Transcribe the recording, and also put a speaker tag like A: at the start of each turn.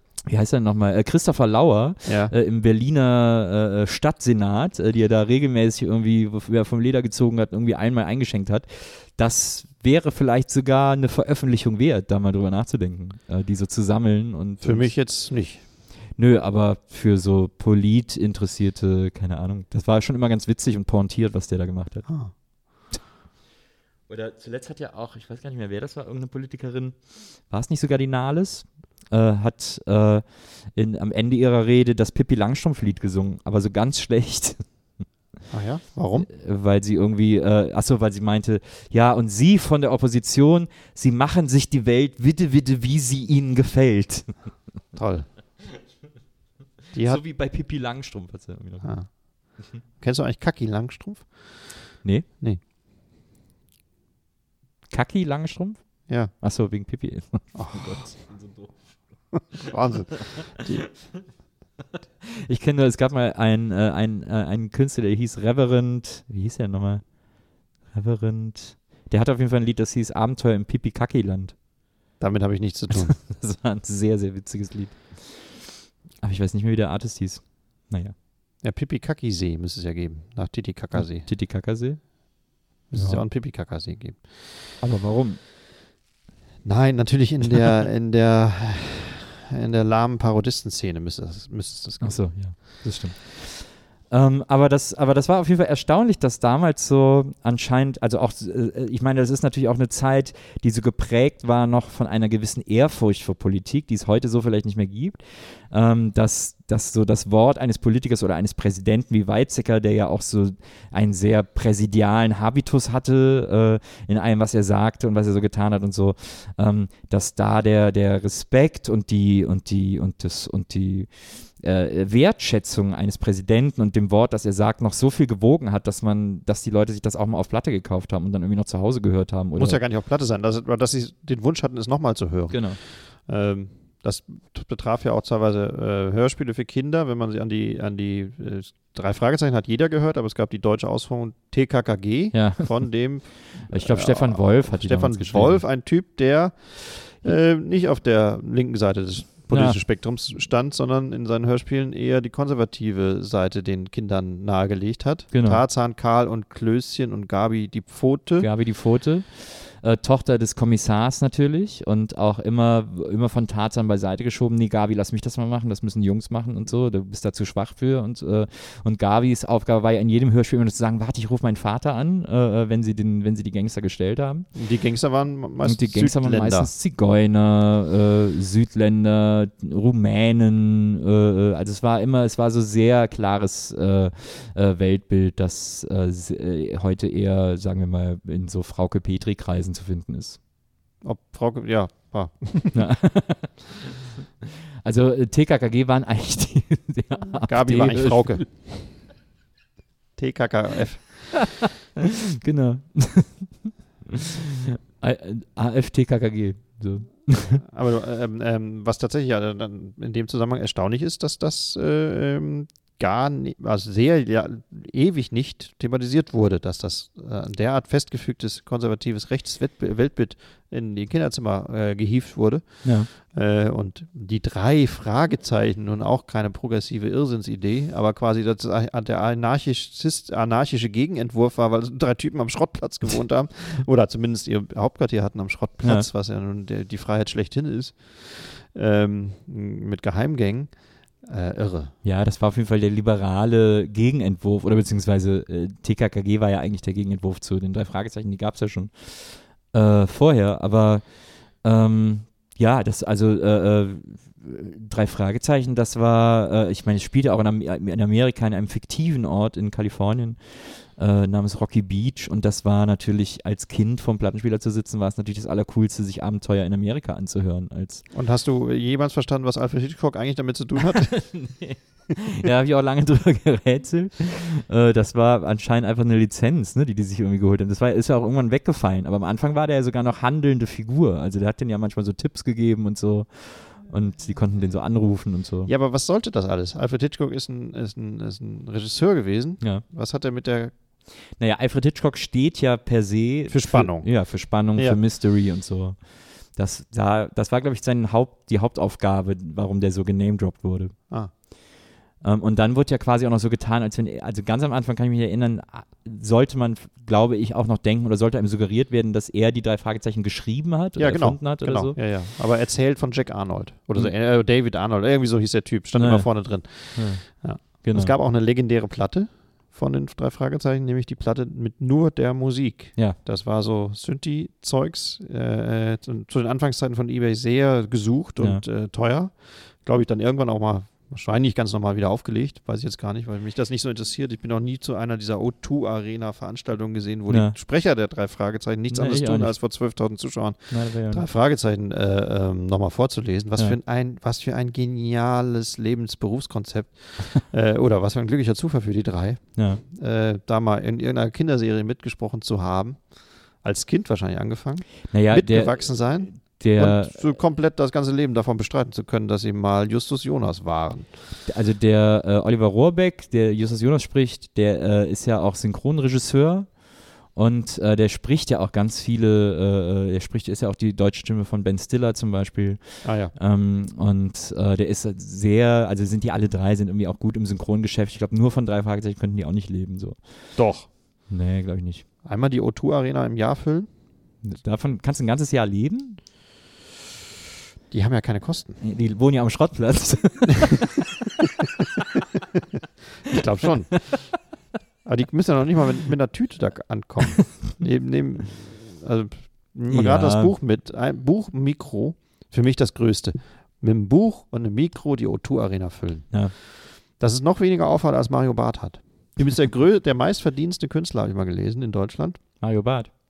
A: wie heißt er nochmal, äh, Christopher Lauer
B: Ja.
A: äh, im Berliner äh, Stadtsenat, äh, die er da regelmäßig irgendwie wo er vom Leder gezogen hat, irgendwie einmal eingeschenkt hat, das wäre vielleicht sogar eine Veröffentlichung wert, da mal drüber nachzudenken, äh, die so zu sammeln. Und,
B: Für
A: und
B: mich jetzt nicht.
A: Nö, aber für so Polit-Interessierte, keine Ahnung. Das war schon immer ganz witzig und pointiert, was der da gemacht hat.
B: Ah.
A: Oder zuletzt hat ja auch, ich weiß gar nicht mehr, wer das war, irgendeine Politikerin, war es nicht sogar die Nahles? Äh, hat äh, in, am Ende ihrer Rede das Pippi Langstrumpf-Lied gesungen, aber so ganz schlecht.
B: Ach ja, warum?
A: weil sie irgendwie, äh, achso, weil sie meinte, ja, und sie von der Opposition, sie machen sich die Welt witte, witte, wie sie ihnen gefällt. Äh.
B: Toll. Die hat.
A: So wie bei Pippi Langstrumpf. Hat sie irgendwie noch.
B: ah. Kennst du eigentlich Kaki Langstrumpf?
A: Kaki Langstrumpf?
B: Ja,
A: Achso, wegen Oh Pippi.
B: Wahnsinn.
A: Ich kenne nur, es gab mal einen, äh, einen, äh, einen Künstler, der hieß Reverend, wie hieß der nochmal? Reverend. Der hatte auf jeden Fall ein Lied, das hieß Abenteuer im Pipi-Kaki-Land.
B: Damit habe ich nichts zu tun.
A: Das war ein sehr, sehr witziges Lied. Aber ich weiß nicht mehr, wie der Artist hieß. Naja,
B: Ja, Pipi-Kaki-See müsste es ja geben. Nach Titicacasee.
A: Titicacasee.
B: Müsste es
A: Ja.
B: ja auch einen Pipi-Kaka-See geben.
A: Aber warum?
B: Nein, natürlich in der, in der, in der lahmen Parodisten-Szene müsste das, müsste es das geben.
A: Achso, ja, das stimmt. Ähm, aber, das, aber das war auf jeden Fall erstaunlich, dass damals so anscheinend, also auch, äh, ich meine, das ist natürlich auch eine Zeit, die so geprägt war noch von einer gewissen Ehrfurcht vor Politik, die es heute so vielleicht nicht mehr gibt, ähm, dass, dass so das Wort eines Politikers oder eines Präsidenten wie Weizsäcker, der ja auch so einen sehr präsidialen Habitus hatte äh, in allem, was er sagte und was er so getan hat und so, ähm, dass da der, der Respekt und die und die und das und die äh, Wertschätzung eines Präsidenten und dem Wort, das er sagt, noch so viel gewogen hat, dass man, dass die Leute sich das auch mal auf Platte gekauft haben und dann irgendwie noch zu Hause gehört haben. Oder?
B: Muss ja gar nicht auf Platte sein, dass, dass sie den Wunsch hatten, es nochmal zu hören.
A: genau.
B: Ähm, das betraf ja auch teilweise äh, Hörspiele für Kinder, wenn man sie an die, an die äh, drei Fragezeichen hat jeder gehört, aber es gab die deutsche Ausführung TKKG
A: Ja.
B: von dem
A: Ich glaube,
B: äh,
A: Stefan Wolf hat die
B: Stefan
A: damals geschrieben.
B: Wolf, ein Typ, der äh, nicht auf der linken Seite des politischen Spektrums stand, sondern in seinen Hörspielen eher die konservative Seite den Kindern nahegelegt hat.
A: Genau.
B: Tarzan, Karl und Klößchen und Gabi die Pfote.
A: Gabi die Pfote. äh, Tochter des Kommissars natürlich und auch immer, immer von Tarzan beiseite geschoben, nee, Gabi, lass mich das mal machen, das müssen Jungs machen und so, du bist da zu schwach für und, äh, und Gavis Aufgabe war ja in jedem Hörspiel immer zu sagen, warte, ich rufe meinen Vater an, äh, wenn, sie den, wenn sie die Gangster gestellt haben.
B: Die Gangster waren meistens
A: Und die Gangster waren
B: Südländer.
A: meistens Zigeuner, äh, Südländer, Rumänen. Äh, also es war immer, es war so sehr klares äh, äh, Weltbild, das äh, s- äh, heute eher, sagen wir mal, in so Frauke Petri-Kreisen zu finden ist.
B: Ob Frau, Ge- ja, war.
A: Ja. also äh, TKKG waren eigentlich die, die
B: Gabi war eigentlich
A: AfD
B: Frauke. TKKF.
A: Genau. Ä- äh, AfTKKG. So.
B: Aber du, ähm, ähm, was tatsächlich ja dann in dem Zusammenhang erstaunlich ist, dass das äh, ähm, gar ni- also sehr ja, ewig nicht thematisiert wurde, dass das äh, ein derart festgefügtes konservatives Rechtsweltbild in die Kinderzimmer äh, gehievt wurde.
A: Ja.
B: Äh, und die drei Fragezeichen, nun auch keine progressive Irrsinnsidee, aber quasi das, a- der anarchist, anarchische Gegenentwurf war, weil drei Typen am Schrottplatz gewohnt haben oder zumindest ihr Hauptquartier hatten am Schrottplatz, was ja nun der, die Freiheit schlechthin ist, ähm, mit Geheimgängen. Äh, irre.
A: Ja, das war auf jeden Fall der liberale Gegenentwurf, oder beziehungsweise äh, TKKG war ja eigentlich der Gegenentwurf zu den drei Fragezeichen, die gab es ja schon äh, vorher, aber ähm, ja, das, also äh, äh, drei Fragezeichen, das war, äh, ich meine, es spielte auch in, Am in Amerika in einem fiktiven Ort in Kalifornien äh, namens Rocky Beach und das war natürlich, als Kind vom Plattenspieler zu sitzen, war es natürlich das Allercoolste, sich Abenteuer in Amerika anzuhören, als
B: Und hast du jemals verstanden, was Alfred Hitchcock eigentlich damit zu tun hat?
A: Nee. Da habe ich auch lange drüber gerätselt. Äh, das war anscheinend einfach eine Lizenz, ne, die die sich irgendwie geholt haben. Das war, ist ja auch irgendwann weggefallen. Aber am Anfang war der ja sogar noch handelnde Figur. Also der hat denen ja manchmal so Tipps gegeben und so. Und die konnten den so anrufen und so.
B: ja, aber was sollte das alles? Alfred Hitchcock ist ein, ist ein, ist ein Regisseur gewesen.
A: Ja.
B: Was hat er mit der
A: Naja, Alfred Hitchcock steht ja per se
B: Für Spannung.
A: Für, ja, für Spannung,
B: Ja.
A: für Mystery und so. Das, da, das war, glaube ich, sein Haupt, die Hauptaufgabe, warum der so genamedroppt wurde.
B: Ah.
A: Ähm, und dann wurde ja quasi auch noch so getan, als wenn, also ganz am Anfang kann ich mich erinnern, a- sollte man, glaube ich, auch noch denken oder sollte einem suggeriert werden, dass er die drei Fragezeichen geschrieben hat oder
B: Ja, genau,
A: erfunden hat
B: genau,
A: oder so.
B: ja, ja. Aber erzählt von Jack Arnold. Oder so,
A: Mhm.
B: äh, David Arnold, irgendwie so hieß der Typ, stand
A: Ja,
B: immer
A: ja.
B: vorne drin.
A: Genau.
B: Es gab auch eine legendäre Platte von den drei Fragezeichen, nämlich die Platte mit nur der Musik.
A: Ja.
B: Das war so Synthi-Zeugs, äh, zu, zu den Anfangszeiten von Ebay sehr gesucht und äh, teuer. Glaube ich, dann irgendwann auch mal wahrscheinlich ganz normal wieder aufgelegt. Weiß ich jetzt gar nicht, weil mich das nicht so interessiert. Ich bin noch nie zu einer dieser O2-Arena-Veranstaltungen gesehen, wo
A: Ja.
B: die Sprecher der drei Fragezeichen nichts
A: Nee,
B: anderes
A: ich auch
B: tun,
A: nicht.
B: als vor 12.000 Zuschauern
A: Nein, das war ja
B: drei Fragezeichen äh, ähm, nochmal vorzulesen. Was,
A: Ja.
B: für ein, was für ein geniales Lebensberufskonzept äh, oder was für ein glücklicher Zufall für die drei,
A: ja.
B: äh, da mal in irgendeiner Kinderserie mitgesprochen zu haben. Als Kind wahrscheinlich angefangen,
A: Naja, der,
B: mitgewachsen sein
A: der,
B: und so komplett das ganze Leben davon bestreiten zu können, dass sie mal Justus Jonas waren.
A: also der äh, Oliver Rohrbeck, der Justus Jonas spricht, der äh, ist ja auch Synchronregisseur und äh, der spricht ja auch ganz viele, äh, äh, er spricht, ist ja auch die deutsche Stimme von Ben Stiller zum Beispiel.
B: Ah ja.
A: Ähm, und äh, der ist sehr, also sind die alle drei, sind irgendwie auch gut im Synchrongeschäft. Ich glaube, nur von drei Fragezeichen könnten die auch nicht leben. So.
B: Doch.
A: Nee, glaube ich nicht.
B: Einmal die O2-Arena im Jahr füllen.
A: Davon kannst du ein ganzes Jahr leben?
B: Die haben ja keine Kosten.
A: Die wohnen ja am Schrottplatz.
B: Ich glaube schon. Aber die müssen ja noch nicht mal mit, mit einer Tüte da ankommen. neben, neben, also nimm mal gerade
A: Ja.
B: das Buch mit. Ein Buch, ein Mikro, für mich das Größte. Mit einem Buch und einem Mikro die O2-Arena füllen.
A: Ja.
B: Das ist noch weniger Aufwand, als Mario Barth hat. Übrigens der, grö der meistverdienste Künstler, habe ich mal gelesen, in Deutschland.
A: Mario Barth.